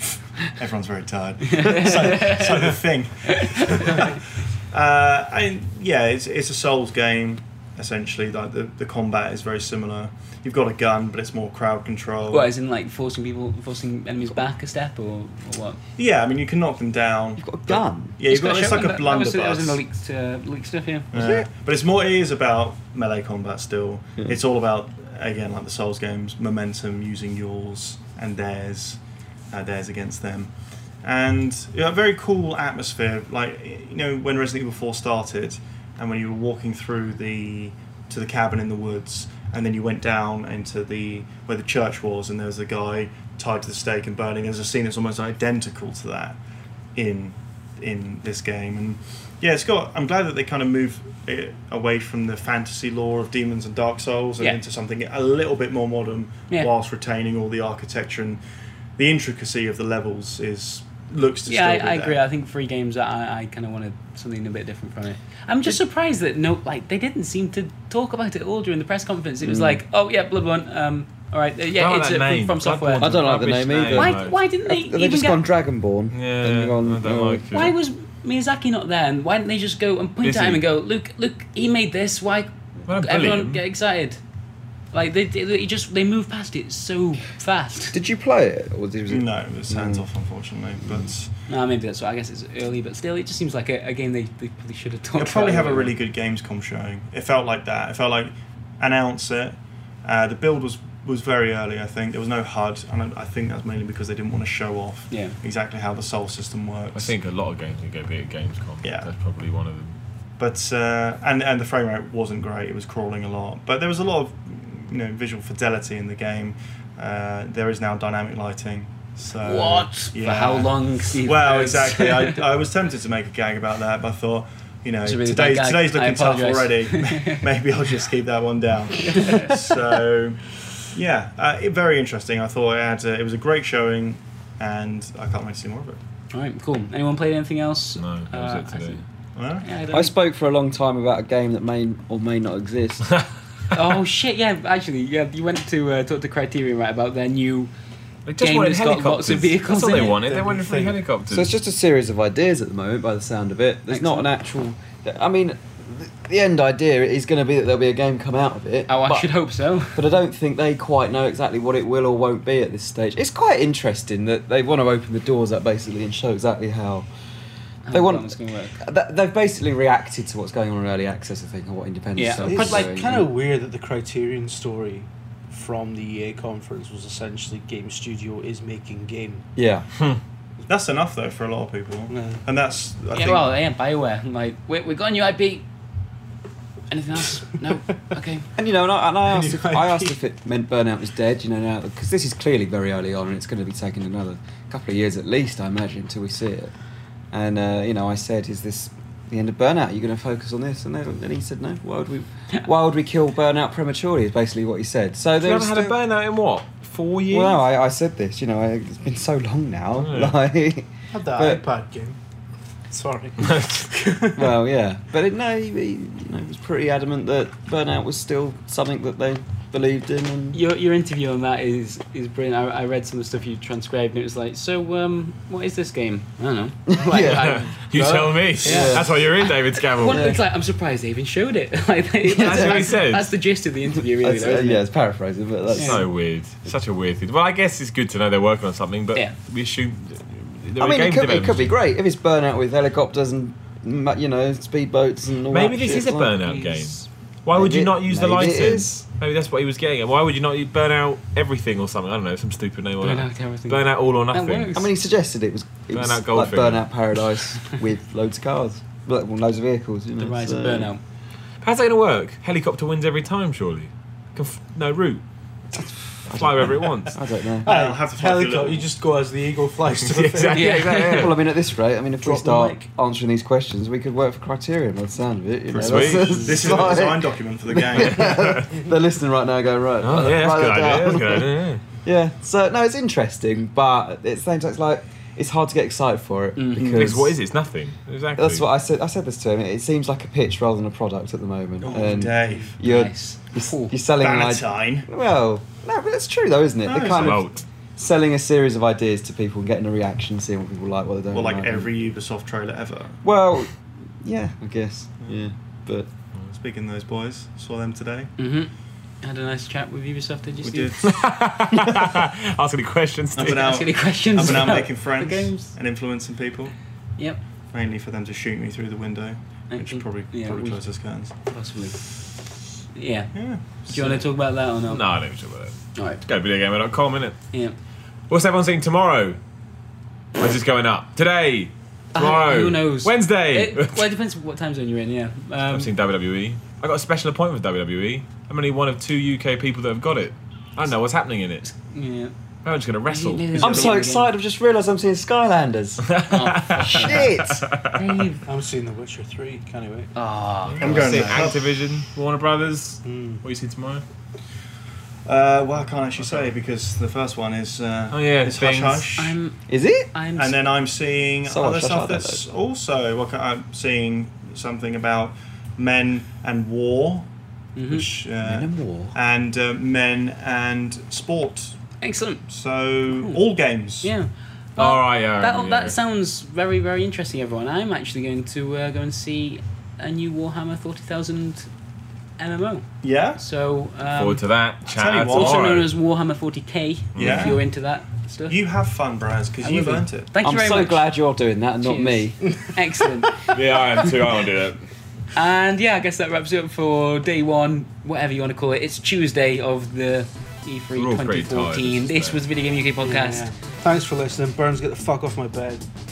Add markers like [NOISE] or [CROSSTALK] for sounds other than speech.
Everyone's [LAUGHS] very tired. it's, like, it's like the thing. uh, and yeah, it's, it's a Souls game essentially. Like the, the combat is very similar. You've got a gun, but it's more crowd control. What, as in like forcing people, forcing enemies back a step, or, or what? yeah, I mean you can knock them [LAUGHS] down. You've got a gun. Yeah, you've got, it's show- like a that was- blunderbuss. That was in the leaked, uh, leaked stuff here. Yeah. But it's more it is about melee combat still. It's all about again like the Souls games, momentum using yours and theirs, uh, theirs against them, and you know, a very cool atmosphere. Like you know when Resident Evil Four started, and when you were walking through the to the cabin in the woods, and then you went down into the where the church was, and there was a guy tied to the stake and burning. There's a scene that's almost identical to that in in this game and yeah it's got i'm glad that they kind of move it away from the fantasy lore of demons and dark souls and Yeah. into something a little bit more modern Yeah. whilst retaining all the architecture and the intricacy of the levels is looks to Yeah, I, still be I there. agree. I think free games. I, I kind of wanted something a bit different from it. I'm just surprised that no, like they didn't seem to talk about it at all during the press conference. It was Hmm. like, oh yeah, Bloodborne. Um, all right, uh, yeah, Don't it's like uh, that from, name. from software. Bloodborne's I don't a like the rubbish name either. Why? mate. Why didn't they They've even just get? gone Dragonborn. Yeah, and gone, I don't oh, like it. why was Miyazaki not there? And why didn't they just go and point Is at him he? and go, look, look, he made this. Why? Well, don't bully everyone him. get excited. Like they, they, they just they move past it so fast. Did you play it? Or was it, was it no it was hands off unfortunately but No, maybe that's what I guess it's early, but still, it just seems like a, a game they, they probably should have talked. You'll probably about have a really good Gamescom showing. It felt like that. It felt like announce it. Uh, the build was was very early. I think there was no HUD, and I, I think that's mainly because they didn't want to show off Yeah. exactly how the Soul system works. I think a lot of games are going to be at Gamescom. Yeah. That's probably one of them. but uh, and and the frame rate wasn't great. It was crawling a lot, but there was a lot of you know visual fidelity in the game. Uh, there is now dynamic lighting. So What? For Yeah. how long? Steve? Well, It's- [LAUGHS] exactly. I, I was tempted to make a gag about that, but I thought, you know, It's a really today's, bad gag. today's I looking tough apologise. already. [LAUGHS] [LAUGHS] Maybe I'll just keep that one down. so, yeah, uh, it, very interesting. I thought it, had, uh, it was a great showing, and I can't wait to see more of it. All right, cool. Anyone played anything else? No, that was Uh, it today. Well, I see. Yeah, I don't- I spoke for a long time about a game that may or may not [LAUGHS] exist. oh shit! Yeah, actually, yeah, you went to uh, talk to Criterion right about their new. They just Game wanted that's got lots helicopters. of vehicles That's all in they it. wanted. They That'd wanted be free thing. helicopters. So it's [LAUGHS] just a series of ideas at the moment, by the sound of it. There's not an actual. I mean, th- the end idea is going to be that there'll be a game come out of it. Oh, I but, should hope so. But [LAUGHS] I don't think they quite know exactly what it will or won't be at this stage. It's quite interesting that they want to open the doors up basically and show exactly how. They Oh, want- that was gonna work. th- They've basically reacted to what's going on in early access, I think, or what independent Yeah, stuff But It's is like doing. kind of weird that the Criterion story from the EA conference was essentially game studio is making game. Yeah. that's enough, though, for a lot of people. No. And that's, I yeah, think, well, yeah, Bioware. Like, we we got a new IP. Anything else? [LAUGHS] No. Okay. And you know, and I, and I And asked, you if, I might asked be- if it meant burnout was dead. You know, now because this is clearly very early on, and it's going to be taking another couple of years at least, I imagine, until we see it. And uh, you know, I said, "Is this the end of burnout? Are you going to focus on this?" And, they, and he said, "No. Why would we? Why would we kill burnout prematurely?" Is basically what he said. So They haven't there's had a still- burnout in what? Four years? Oh, Well, no, I, I said this. You know, I, it's been so long now. [LAUGHS] Yeah. [LAUGHS] Like, Had But- that iPad game. Sorry. well, yeah. But it, no, he, he, you know, was pretty adamant that burnout was still something that they believed in. And Your, your interview on that is is brilliant. I, I read some of the stuff you transcribed, and it was like, so um, what is this game? I don't know. Like, [LAUGHS] Yeah. you tell me. Yeah. That's why you're in David I, Scammell. well, it's like I'm surprised they even showed it. [LAUGHS] like, that's, what he said. That's the gist of the interview, really. That's- though, uh, isn't yeah, it? it's paraphrasing, but that's So weird. Such a weird thing. Well, I guess it's good to know they're working on something, but Yeah. we assume. I mean, it could, be, it could be great if it's burnout with helicopters and m- you know speedboats and all Maybe that this shit, is a like- burnout game. Why would Maybe you it- not use the maybe it license? Maybe that's what he was getting at. Why would you not u- burn out everything or something? I don't know, some stupid name or Burn that. out everything. Burn out all or That nothing. I mean, he suggested it was, it was Burnout like Goldfinger. burnout paradise [LAUGHS] with loads of cars, like, well, loads of vehicles. You know, The rise so- of burnout. How's that going to work? Helicopter wins every time, surely. Can f- no route. Fly wherever [LAUGHS] it wants. I don't know. I'll have to fly through Helicopter, little- you just go as the eagle flies to Yeah, the thing. exactly. Yeah. exactly, yeah. Well, I mean, at this rate, I mean, if Drop we the start mic. answering these questions, we could work for Criterion. By the sound of it, you know, Sweet. that's- This is the like- design document for the [LAUGHS] game. They're listening right now, going right. Oh, write yeah, that's a that good idea. down. That's a good idea. [LAUGHS] yeah. Yeah. So no, it's interesting, but at the same time, it's like it's hard to get excited for it Mm-hmm. because Because what is it? It's nothing. Exactly. That's what I said. I said this to him. It seems like a pitch rather than a product at the moment. oh, and Dave. you're Nice. you're, s- Ooh. you're selling an idea. Valentine. Well, no, but that's true though, isn't it? No, They're it's kind of Bolt. selling a series of ideas to people, and getting a reaction, seeing what people like, what they don't. Well, like like. every Ubisoft trailer ever. Well, yeah, I guess. Yeah, but Speaking of those boys, saw them today. Mm-hmm. Had a nice chat with Ubisoft. Did you We see? did. [LAUGHS] Ask any questions, Up Steve. and [LAUGHS] out. Ask any questions? I've been [LAUGHS] out about making The friends games. and influencing people, Yep. mainly for them to shoot me through the window, which Okay. probably Yeah, probably we- closes curtains. Possibly. Yeah. Yeah. Do you want to talk about that or not? No, I don't know about it. All right. Go to videogamer.com, innit? Yeah. What's everyone seeing tomorrow? Where's this going up? Today! Tomorrow! Uh, who knows? Wednesday! [LAUGHS] It, well, it depends what time zone you're in. Yeah. Um, I'm seeing WWE. E. I got a special appointment with WWE. I'm only one of two UK people that have got it. I don't know what's happening in it. yeah. I'm just going to wrestle. [LAUGHS] Neither- I'm neither- so excited. I've just realised I'm seeing Skylanders. [LAUGHS] Shit. Dave. I'm seeing The Witcher 3, can't I wait? Ah. I'm I'm going seeing to Activision, Warner Brothers. Hmm. What are you seeing tomorrow? Uh, well, I can't actually say because the first one is uh, Oh, yeah, is hush things. hush, I'm. Is it? I'm. and then I'm seeing So other Hush Hush stuff are there, that's also. Well, I'm seeing something about men and war, Mm-hmm. which uh, war. and uh, men and sport. excellent. So all games. Yeah. All right, yeah, That, yeah. that sounds very, very interesting, everyone. I'm actually going to uh, go and see a new Warhammer 40,000 MMO. Yeah. So, um, Forward to that. Chat tell you out what. tomorrow. also known as Warhammer 40k, Yeah. if you're into that. stuff. You have fun, Braz, because I you've will be. earned it. Thank I'm you very so much. glad you're doing that and not me. Cheers. [LAUGHS] Excellent. yeah, I am too. I want to do that. And yeah, I guess that wraps it up for day one, whatever you want to call it. It's Tuesday of the E E3 We're all pretty tired, 2014. it's This just was Video Game UK podcast. Yeah. Thanks for listening. Burns, get the fuck off my bed.